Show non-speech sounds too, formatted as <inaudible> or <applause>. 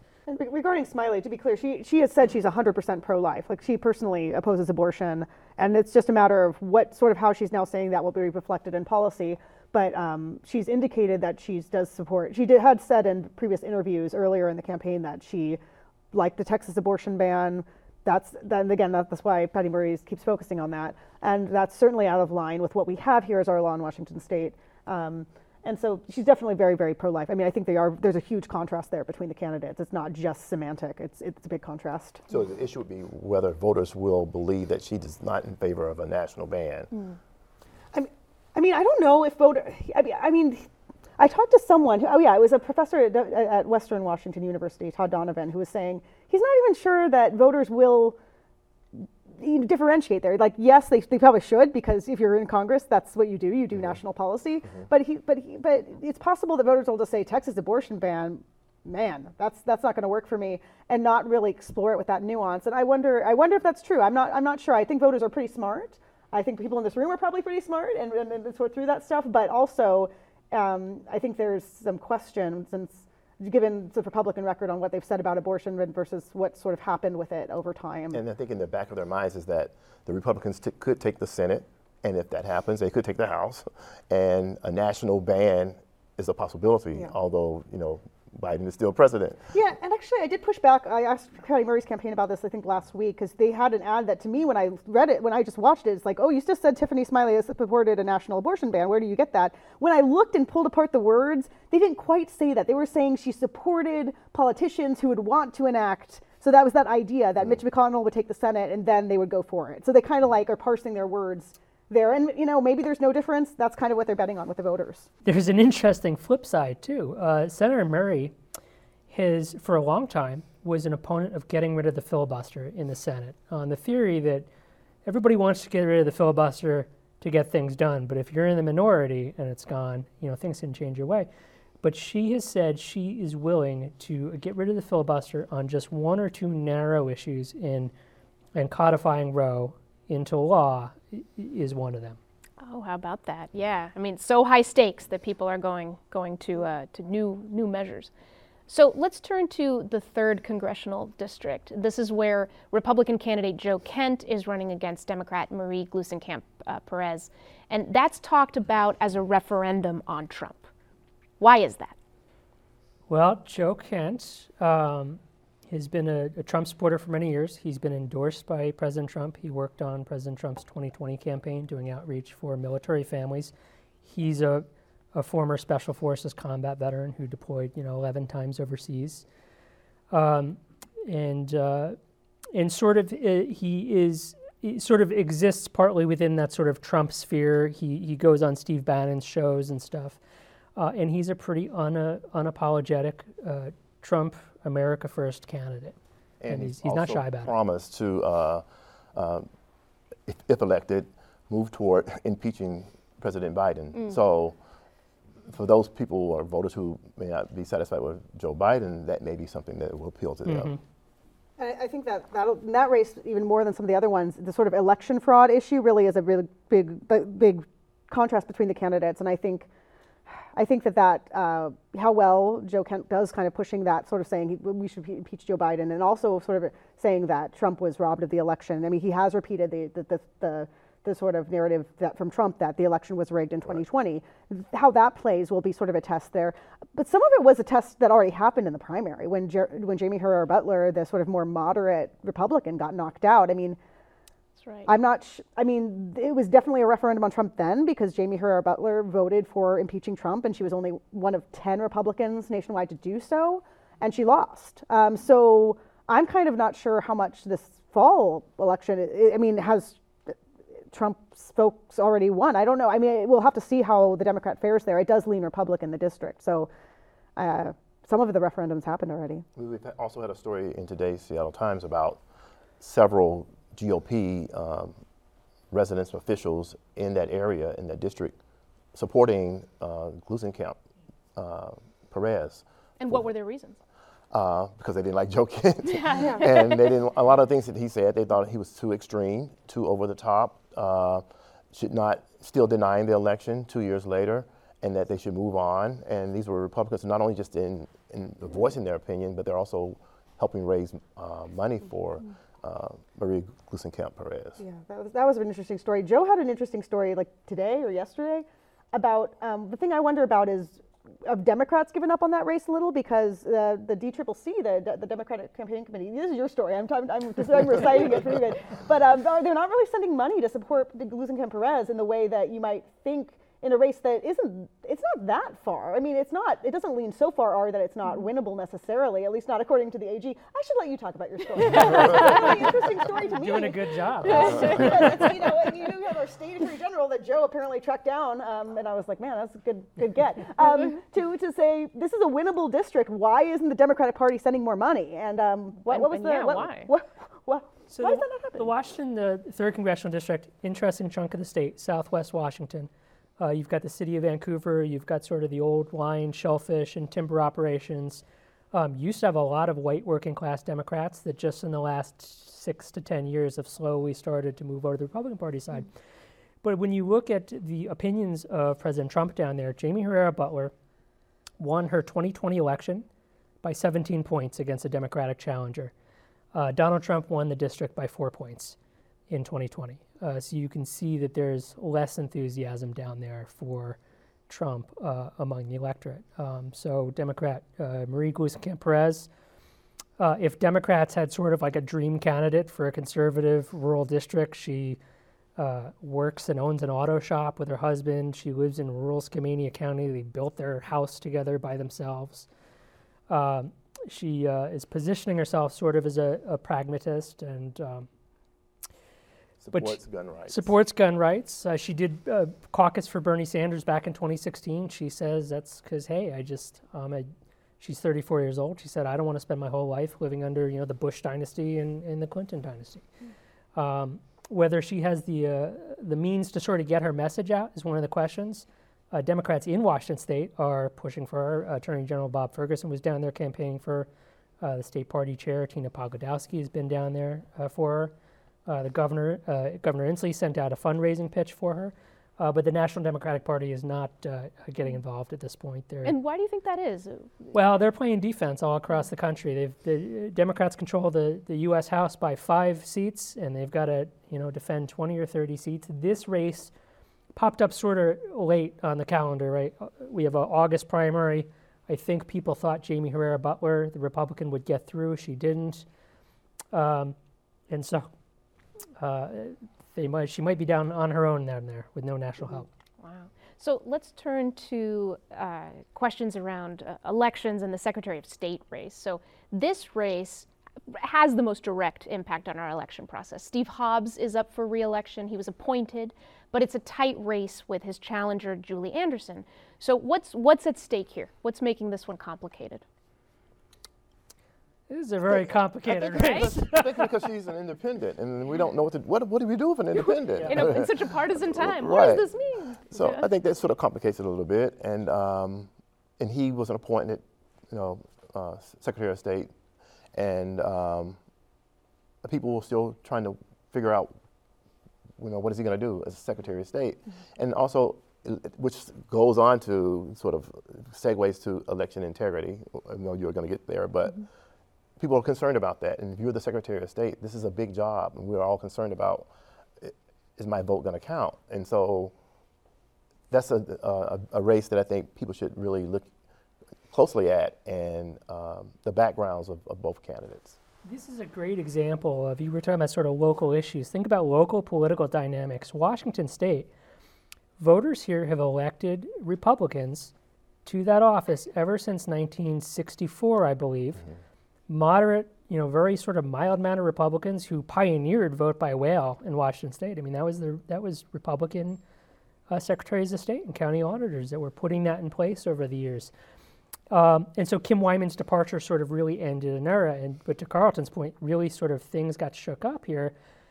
And re- regarding Smiley, to be clear, she, she has said she's 100% pro life. Like, she personally opposes abortion. And it's just a matter of what sort of how she's now saying that will be reflected in policy. But um, she's indicated that she does support, she did, had said in previous interviews earlier in the campaign that she liked the Texas abortion ban. That's, then again, that, that's why Patty Murray keeps focusing on that. And that's certainly out of line with what we have here as our law in Washington state. Um, and so she's definitely very, very pro-life. I mean, I think they are. There's a huge contrast there between the candidates. It's not just semantic. It's it's a big contrast. So the issue would be whether voters will believe that she is not in favor of a national ban. Mean, I mean, I don't know if voter. I mean, I mean, I talked to someone. Who, oh yeah, it was a professor at, at Western Washington University, Todd Donovan, who was saying he's not even sure that voters will differentiate there. Like, yes, they, they probably should because if you're in Congress, that's what you do. You do mm-hmm. national policy. Mm-hmm. But he, but he, but it's possible that voters will just say Texas abortion ban man, that's that's not going to work for me, and not really explore it with that nuance. And I wonder, I wonder if that's true. I'm not, I'm not sure. I think voters are pretty smart. I think people in this room are probably pretty smart and, and, and sort through that stuff. But also, um, I think there's some question since given the Republican record on what they've said about abortion versus what sort of happened with it over time. And I think in the back of their minds is that the Republicans t- could take the Senate, and if that happens, they could take the House, and a national ban is a possibility. Yeah. Although you know Biden is still president. Yeah, and actually, I did push back. I asked Patty Murray's campaign about this, I think, last week, because they had an ad that to me, when I read it, when I just watched it, it's like, oh, you just said Tiffany Smiley has supported a national abortion ban. Where do you get that? When I looked and pulled apart the words, they didn't quite say that. They were saying she supported politicians who would want to enact. So that was that idea that mm-hmm. Mitch McConnell would take the Senate and then they would go for it. So they kind of like are parsing their words there. And, you know, maybe there's no difference. That's kind of what they're betting on with the voters. There's an interesting flip side, too. Uh, Senator Murray has, for a long time, was an opponent of getting rid of the filibuster in the Senate on the theory that everybody wants to get rid of the filibuster to get things done. But if you're in the minority and it's gone, you know, things can change your way. But she has said she is willing to get rid of the filibuster on just one or two narrow issues in and codifying Roe into law is one of them. Oh, how about that? Yeah, I mean, so high stakes that people are going going to uh, to new new measures. So let's turn to the third congressional district. This is where Republican candidate Joe Kent is running against Democrat Marie Gluesenkamp uh, Perez, and that's talked about as a referendum on Trump. Why is that? Well, Joe Kent um, has been a, a Trump supporter for many years. He's been endorsed by President Trump. He worked on President Trump's 2020 campaign doing outreach for military families. He's a, a former Special Forces combat veteran who deployed, you know, 11 times overseas. Um, and, uh, and sort of, uh, he is, he sort of exists partly within that sort of Trump sphere. He, he goes on Steve Bannon's shows and stuff. Uh, and he's a pretty una, unapologetic uh, Trump America First candidate. And he's- he's not shy about it. promised to, uh, uh, if, if elected, move toward impeaching President Biden. Mm. So, for those people or voters who may not be satisfied with Joe Biden, that may be something that will appeal to Mm-hmm. them. I I think that that'll, that race, even more than some of the other ones, the sort of election fraud issue really is a really big, big contrast between the candidates. And I think, I think that that uh, how well Joe Kent does, kind of pushing that, sort of saying he, we should impeach Joe Biden, and also sort of saying that Trump was robbed of the election. I mean, he has repeated the the the, the, the sort of narrative that from Trump that the election was rigged in 2020. How that plays will be sort of a test there. But some of it was a test that already happened in the primary when Jer- when Jaime Herrera Beutler, the sort of more moderate Republican, got knocked out. I mean, right. I'm not. Sh- I mean, it was definitely a referendum on Trump then because Jaime Herrera Beutler voted for impeaching Trump, and she was only one of ten Republicans nationwide to do so, and she lost. Um, so I'm kind of not sure how much this fall election. I I mean, has Trump's folks already won? I don't know. I mean, we'll have to see how the Democrat fares there. It does lean Republican the district, so uh, some of the referendums happened already. We've also had a story in today's Seattle Times about several GOP um, residents, officials in that area, in that district, supporting uh, Gluesenkamp uh, Perez and what were their reasons? uh, because they didn't like Joe Kent. <laughs> <laughs> and they didn't, a lot of things that he said, they thought he was too extreme, too over the top, uh, should not, still denying the election two years later, and that they should move on. And these were Republicans not only just in, in voicing their opinion, but they're also helping raise uh, money for uh, Marie Gluesenkamp Perez. Yeah, that was, that was an interesting story. Joe had an interesting story like today or yesterday about um, the thing I wonder about is have Democrats given up on that race a little because uh, the DCCC, the, the Democratic Campaign Committee, this is your story. I'm, I'm, I'm, I'm reciting it for you guys. But um, they're they're not really sending money to support Gluesenkamp Perez in the way that you might think in a race that isn't it's not that far. I mean, it's not it doesn't lean so far R that it's not winnable necessarily, at least not according to the AG. I should let you talk about your story. <laughs> it's a really interesting story to me. Doing a good job. <laughs> It's, you know, and you have our state attorney general that Joe apparently tracked down, um, and I was like, man, that's a good, good get. <laughs> Um, to to say this is a winnable district. Why isn't the Democratic Party sending more money? And um, what, And- what was and the yeah, what, why? What, what, So why the, is that not happening? the Washington, the third congressional district, interesting chunk of the state, Southwest Washington. Uh, you've got the city of Vancouver. You've got sort of the old line shellfish and timber operations. um, used to have a lot of white working class Democrats that just in the last six to 10 years have slowly started to move over to the Republican Party side. Mm-hmm. But when you look at the opinions of President Trump down there, Jaime Herrera Beutler won her 2020 election by 17 points against a Democratic challenger. Uh, Donald Trump won the district by four points in 2020. Uh, so you can see that there's less enthusiasm down there for Trump uh, among the electorate. Um, so Democrat uh, Marie Gluesenkamp Perez, uh, if Democrats had sort of like a dream candidate for a conservative rural district, she uh, works and owns an auto shop with her husband. She lives in rural Skamania County. They built their house together by themselves. Um, she uh, is positioning herself sort of as a, a pragmatist and um, supports gun rights. Supports gun rights. Uh, she did uh, caucus for Bernie Sanders back in 2016. She says that's because hey, I just um, I, she's 34 years old. She said I don't want to spend my whole life living under you know the Bush dynasty and, and the Clinton dynasty. Mm. Um, whether she has the uh, the means to sort of get her message out is one of the questions. Uh, Democrats in Washington State are pushing for her. Attorney General Bob Ferguson was down there campaigning for uh, the state party chair. Tina Podlodowski has been down there uh, for her. Uh, the governor, uh, Governor Inslee, sent out a fundraising pitch for her. Uh, but the National Democratic Party is not uh, getting involved at this point. They're and why do you think that is? Well, they're playing defense all across the country. They've, the Democrats control the, the U.S. House by five seats, and they've got to you know defend 20 or 30 seats. This race popped up sort of late on the calendar, right? Uh, we have an August primary. I think people thought Jaime Herrera Beutler, the Republican, would get through. She didn't, um, and so uh, they might, she might be down on her own down there with no national help. Wow. So let's turn to uh, questions around uh, elections and the Secretary of State race. So this race has the most direct impact on our election process. Steve Hobbs is up for reelection. He was appointed, but it's a tight race with his challenger, Julie Anderson. So what's what's at stake here? What's making this one complicated? This is a very complicated I think, race. I think <laughs> because she's an independent, and we don't know what to what, what do we do with an <laughs> independent? You know, in such a <laughs> partisan time, right. what does this mean? So yeah. I think that sort of complicates it a little bit, and um, and he was an appointed, you know, uh, Secretary of State, and um, people were still trying to figure out, you know, what is he going to do as Secretary of State, mm-hmm. and also which goes on to sort of segues to election integrity. I know you're going to get there, but. Mm-hmm people are concerned about that. And if you're the Secretary of State, this is a big job, and we're all concerned about is my vote going to count? And so that's a, a, a, race that I think people should really look closely at and um, the backgrounds of, of both candidates. This is a great example of you were talking about sort of local issues. Think about local political dynamics. Washington State, voters here have elected Republicans to that office ever since 1964, I believe. Mm-hmm moderate, you know, very sort of mild mannered Republicans who pioneered vote by mail in Washington State. I mean, that was the that was Republican uh, secretaries of state and county auditors that were putting that in place over the years. Um, and so Kim Wyman's departure sort of really ended an era. And but to Carlton's point, really sort of things got shook up here